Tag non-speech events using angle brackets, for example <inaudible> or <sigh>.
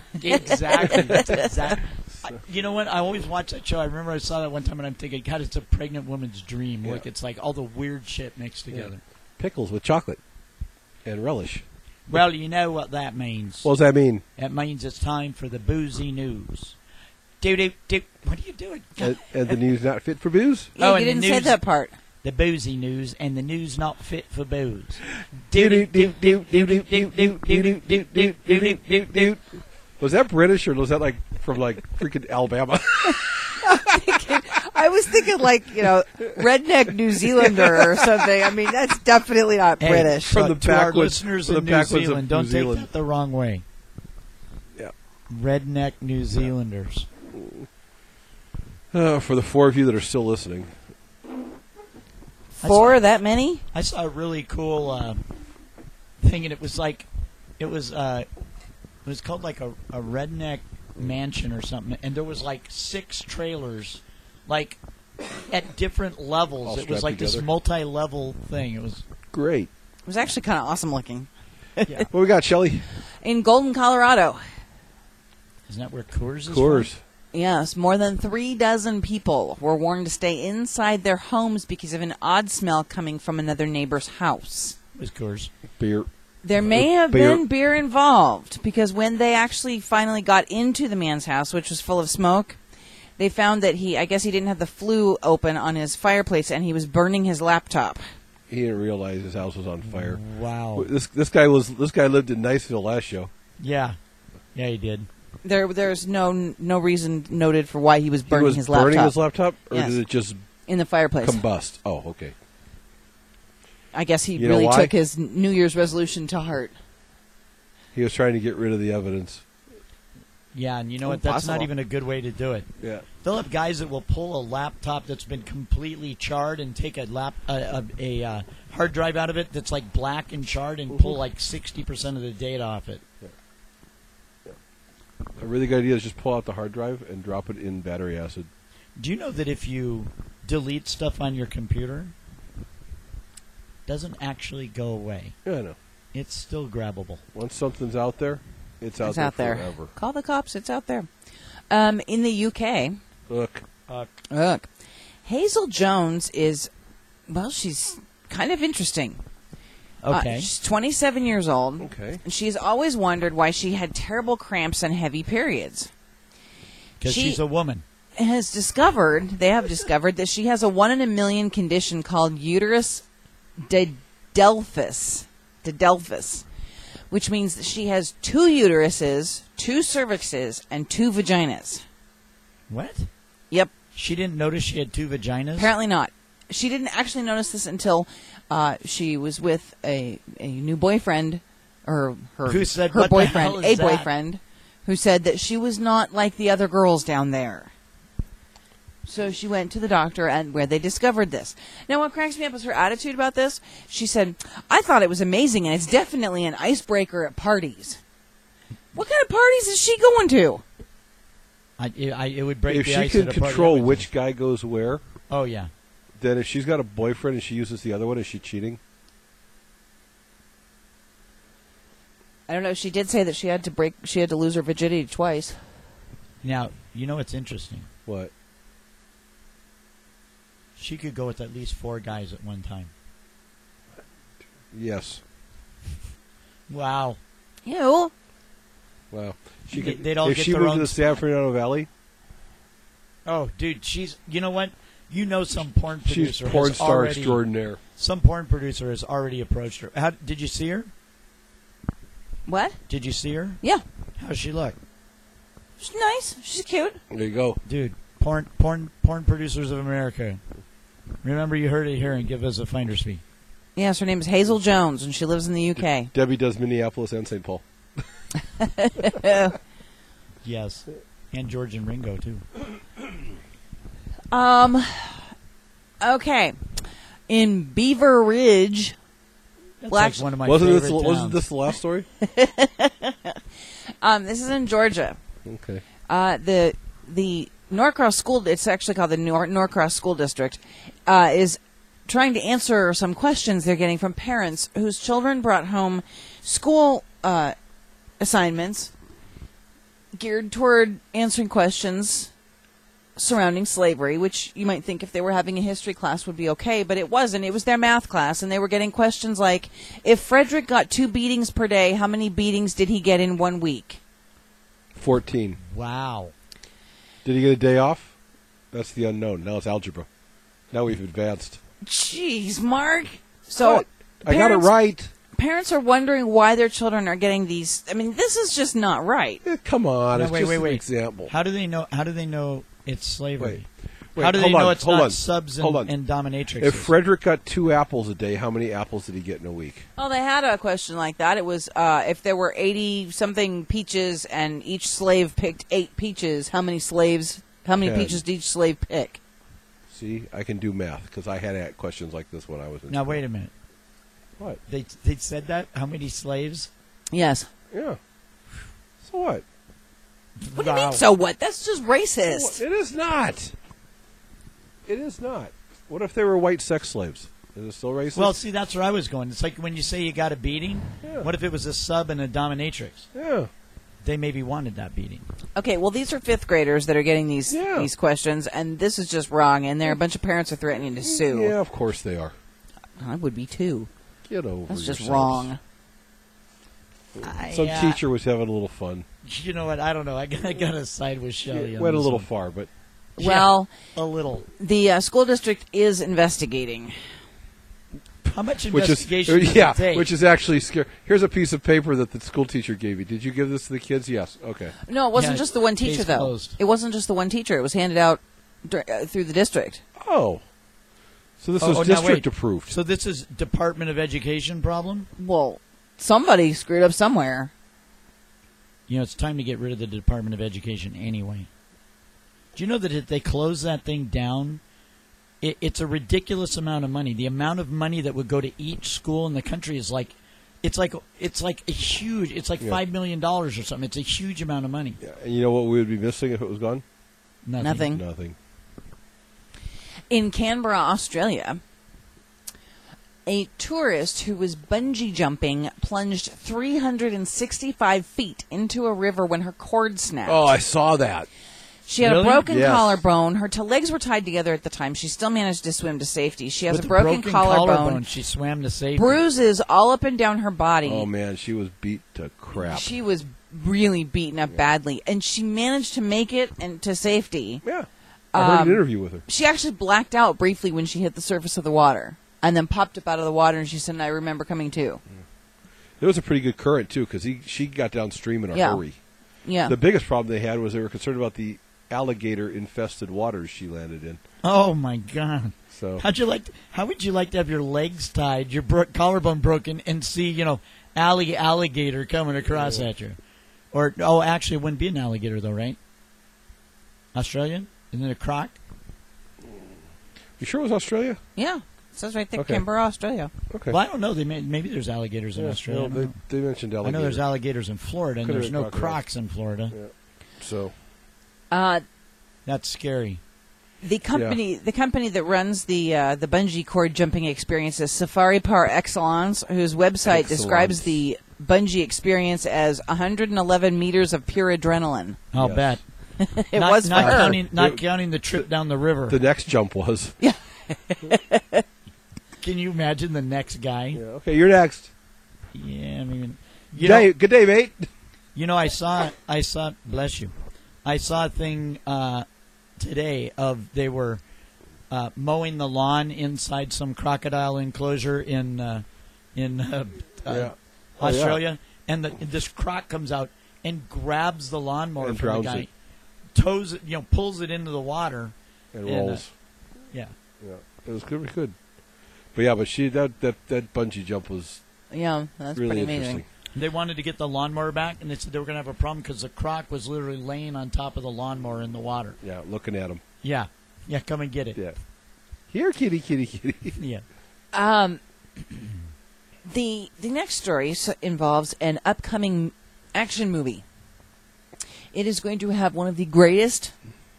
Exactly. That's exact. I, you know what? I always watch that show. I remember I saw that one time, and I'm thinking, God, it's a pregnant woman's dream. Look, Yeah. it's like all the weird shit mixed together. Pickles with chocolate and <laughs> relish. Well, you know what that means. What does that mean? that means it's time for the boozy news. Do do do. What are you doing? and, and the news not fit for booze? Oh, Yeah, you and the didn't say news- that part. The boozy news and the news not fit for booze. Was that British or was that like from like freaking Alabama? <laughs> I was thinking like you know, redneck New Zealander or something. I mean, that's definitely not Hey, British. From to- the to our backwoods- listeners from the in New backwoods of Zealand, New don't Zealand. take that the wrong way. Yeah. Redneck New Zealanders. Uh, for the four of you that are still listening, Four that many? I saw a really cool uh, thing, and it was like, it was uh, it was called like a, a redneck mansion or something, and there was like six trailers, like at different levels. All it was strapped like this together. multi-level thing. <laughs> It was great. It was actually kind of awesome looking. What we got, Shelly? In Golden, Colorado. isn't that where Coors is? Coors. from? Yes, more than three dozen people were warned to stay inside their homes because of an odd smell coming from another neighbor's house. Of course. Beer. There may have Beer. been beer involved because when they actually finally got into the man's house, which was full of smoke, they found that he, I guess he didn't have the flue open on his fireplace and he was burning his laptop. He didn't realize his house was on fire. Wow. This this guy was this guy lived in Niceville last show. Yeah. Yeah, he did. There, there's no no reason noted for why he was burning he was his laptop burning his laptop, or Yes. did it just in the fireplace. combust? Oh, okay. I guess he You know really why? took his New Year's resolution to heart. He was trying to get rid of the evidence. Yeah, and you know what? That's not Impossible. even a good way to do it. Yeah. They'll have guys that will pull a laptop that's been completely charred and take a lap a, a, a uh, hard drive out of it that's like black and charred and pull like sixty percent of the data off it. A really good idea is just pull out the hard drive and drop it in battery acid. Do you know that if you delete stuff on your computer, it doesn't actually go away. Yeah, I know. It's still grabbable. Once something's out there, it's out it's there out there. forever. Call the cops. It's out there. Um, in the UK, Look, Uh, Look, Hazel Jones is, well, she's kind of interesting. Uh, okay. she's 27 years old. Okay. And she's always wondered why she had terrible cramps and heavy periods. Because she- she's a woman. And has discovered, they have discovered, that she has a one in a million condition called uterus didelphus. Didelphus. Which means that she has two uteruses, two cervixes, and two vaginas. What? Yep. She didn't notice she had two vaginas. Apparently not. She didn't actually notice this until uh, she was with a, a new boyfriend, or her Who said, her "What the hell boyfriend, a is that?" boyfriend, who said that she was not like the other girls down there. So she went to the doctor, and where they discovered this. Now, what cracks me up is her attitude about this. She said, "I thought it was amazing, and it's definitely an icebreaker at parties." What kind of parties is she going to? I, it- I, it would break if the she ice can at a party, control wouldn't it? which guy goes where, Oh yeah. then if she's got a boyfriend and she uses the other one, is she cheating? I don't know. She did say that she had to break. She had to lose her virginity twice. Now you know what's interesting. What? She could go with at least four guys at one time. Yes. Wow. Ew. Wow. She They- could, they'd all if get she their moved own to the San Fernando Valley, Oh, dude, she's. You know what? You know some porn producer. she's has porn star already- extraordinaire. Some porn producer has already approached her. How, did you see her? What? Did you see her? Yeah. How's she look, She's nice. She's cute. There you go. dude? Porn, porn, porn producers of America. Remember, you heard it here, and give us a finder's fee. Yes, her name is Hazel Jones, and she lives in the UK. Debbie does Minneapolis and St. Paul. Yes, and George and Ringo too. Um, okay. In Beaver Ridge, That's Well, like actually- one of my Wasn't favorite this wasn't towns. this the last <laughs> story? um, this is in Georgia. okay. Uh, the the Norcross School. It's actually called the Nor- Norcross School District. Uh, is trying to answer some questions they're getting from parents whose children brought home school uh, assignments geared toward answering questions surrounding slavery, which you might think if they were having a history class would be okay, but it wasn't. It was their math class, and they were getting questions like, if Frederick got two beatings per day, how many beatings did he get in one week? Fourteen. Wow. Did he get a day off? That's the unknown. Now it's algebra. Now we've advanced. Jeez, Mark. So I got it parents- right. Parents are wondering why their children are getting these. I mean, this is just not right. Eh, come on, No, it's wait, just wait, an wait. example. How do they know? How do they know it's slavery? Wait, how do they hold on, know it's hold not on, subs and, hold on. and dominatrixes? If Frederick got two apples a day, how many apples did he get in a week? Well, they had a question like that. It was uh, if there were eighty something peaches and each slave picked eight peaches, how many slaves? How many Ten. peaches did each slave pick? See, I can do math because I had at- questions like this when I was in now wait a minute. What? They they said that. How many slaves? Yes. Yeah. So what? What do you mean? So what? That's just racist. Well, it is not. It is not. What if they were white sex slaves? Is it still racist? Well, see, that's where I was going. It's like when you say you got a beating. Yeah. What if it was a sub and a dominatrix? yeah. they maybe wanted that beating. Okay, well, these are fifth graders that are getting these Yeah. these questions, and this is just wrong. And there, a bunch of parents are threatening to sue. Yeah, of course they are. I would be too. Get over That's just Oh, yourselves. wrong. Some I, uh, teacher was having a little fun. You know what? I don't know. I gotta, I gotta side with Shelly. on Went a this little one. far, but Yeah, Well, a little. the uh, school district is investigating. How much which is investigation? does <laughs> it yeah, take? which is actually scary. Here's a piece of paper that the school teacher gave you. Did you give this to the kids? Yes. Okay. No, it wasn't Yeah, just the one case teacher though. closed. It wasn't just the one teacher. It was handed out dur- uh, through the district. Oh, so this Oh, was oh, now district wait. approved. So this is Department of Education problem. Well, somebody screwed up somewhere. You know, it's time to get rid of the Department of Education anyway. Do you know that if they close that thing down, it, it's a ridiculous amount of money. The amount of money that would go to each school in the country is like, it's like it's like a huge. It's like Yeah. five million dollars or something. It's a huge amount of money. Yeah, and you know what we would be missing if it was gone? Nothing. Nothing. Mm. Nothing. In Canberra, Australia, a tourist who was bungee jumping plunged 365 feet into a river when her cord snapped. Oh, I saw that. she had Really? a broken Yes. collarbone. Her t- legs were tied together at the time. She still managed to swim to safety. She has With a broken, collarbone, she swam to safety. bruises all up and down her body. Oh man, she was beat to crap. She was really beaten up badly, and she managed to make it and to safety. yeah, I heard Um, an interview with her. She actually blacked out briefly when she hit the surface of the water, and then popped up out of the water. And she said, "I remember coming Mm. to." There was a pretty good current too, because she got downstream in a Yeah. hurry. Yeah, The biggest problem they had was they were concerned about the alligator infested waters she landed in. Oh my god! So How'd you like? To, how would you like to have your legs tied, your bro- collarbone broken, and see you know alley alligator coming across at you? Or oh, actually, it wouldn't be an alligator though, right? Australian? Isn't it a croc? you sure it was Australia? yeah. It says right there, Okay. Canberra, Australia. Okay. Well, I don't know. They may, maybe there's alligators in Yeah, Australia. well, I, don't know. they, they mentioned I alligator. know there's alligators in Florida, and Could've there's been no crocodiles. crocs in Florida. Yeah. so Uh, That's scary. the company, the company that runs the uh, the bungee cord jumping experience is Safari Par Excellence, whose website Excellence. describes the bungee experience as 111 meters of pure adrenaline. <laughs> I'll Yes. bet. It not, was not for her. <laughs> counting not It- counting the trip down the river. the next jump was. Can you imagine the next guy? Yeah, okay, you're next. Yeah, I mean, you Day- know, good day, mate. you know, I saw, I saw, bless you, I saw a thing uh, today of they were uh, mowing the lawn inside some crocodile enclosure in uh, in uh, uh, Yeah. Oh, yeah. Australia, and the, this croc comes out and grabs the lawnmower And from the drowns guy, it. tows it, you know, pulls it into the water. It And, uh, rolls. Yeah, yeah, it was good. good. But yeah, but she that that that bungee jump was Yeah, that's really pretty interesting. amazing. they wanted to get the lawnmower back, and they said they were going to have a problem because the croc was literally laying on top of the lawnmower in the water. Yeah, looking at him. Yeah, yeah, come and get it. Yeah. Here, kitty, kitty, kitty. yeah. Um, the the next story s- involves an upcoming action movie. It is going to have one of the greatest